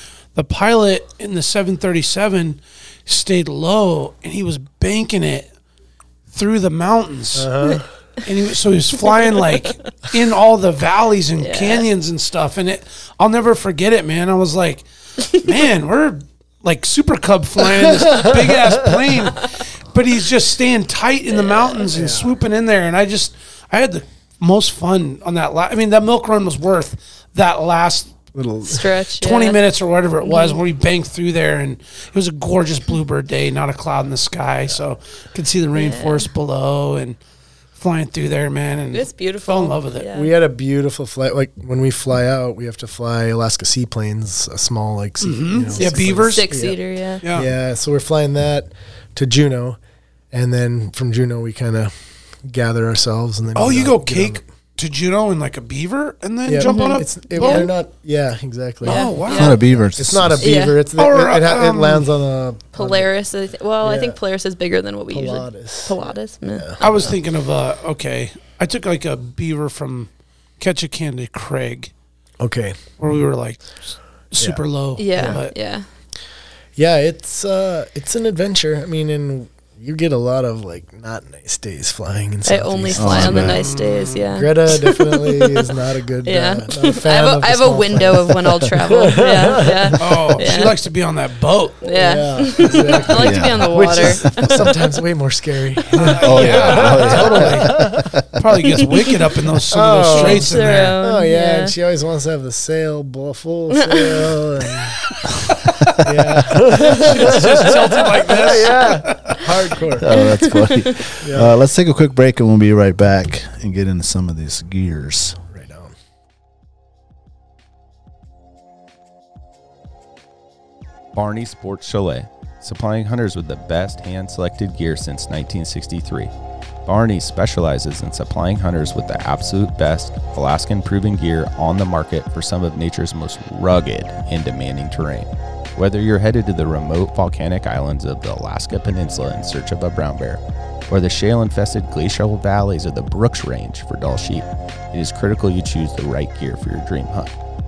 the pilot in the 737 stayed low, and he was banking it through the mountains. And he, was- so he was flying like in all the valleys and canyons and stuff. And it, I'll never forget it, man. I was like, man, we're like Super Cub flying this big ass plane, but he's just staying tight in the mountains and swooping in there. And I just, I had the most fun on that. La- I mean, that milk run was worth that last little Stretch. yeah. Mm-hmm. 20 minutes or whatever it was where we banked through there and it was a gorgeous bluebird day not a cloud in the sky so could see the rainforest below and flying through there man and It's beautiful. fell in love with it Yeah. we had a beautiful flight like when we fly out we have to fly alaska seaplanes a small like sea, you know, Mm-hmm. yeah seaplane. beavers Six seater. Yeah. yeah. Yeah, so we're flying that to Juneau, and then from Juneau we kind of gather ourselves, and then oh get you on- go get on cake to Juneau in like a beaver and then the- Yeah, Mm-hmm. jump on up It's, it, boat? they're not. Yeah, exactly. oh wow It's not a beaver. It's, It's not a Yeah. beaver. It's Or, it, it, ha- it um, lands on a Polaris. I th- well, I Yeah. think Polaris is bigger than what we Pilatus. usually. Pilatus. meh. I was thinking of uh okay I took like a beaver from Ketchikan to Craig Okay. where we were like s- super low Yeah. but Yeah. Yeah, it's uh, it's an adventure. I mean, and you get a lot of like not nice days flying and I only fly on the nice days. Yeah. Greta definitely is not a good. Yeah. Yeah. Uh, not a I fan have of a, the I have a small plane. window of when I'll travel. yeah. Yeah. oh she Yeah. likes to be on that boat Yeah. Yeah, exactly. I like to Yeah. be on the Which water. is sometimes way more scary. Oh, yeah. totally. Probably gets wicked up in those some of Oh. those straits in Their there. own, Oh yeah, and she always wants to have the sail bl- full sail. And yeah, Tilted like this. yeah, Oh, hardcore. that's funny. uh, let's take a quick break and we'll be right back and get into some of these gears. Right on. Barney Sports Chalet, supplying hunters with the best hand selected gear since 1963. Barney specializes in supplying hunters with the absolute best Alaskan proven gear on the market for some of nature's most rugged and demanding terrain. Whether you're headed to the remote volcanic islands of the Alaska Peninsula in search of a brown bear, or the shale infested glacial valleys of the Brooks Range for dull sheep, it is critical you choose the right gear for your dream hunt.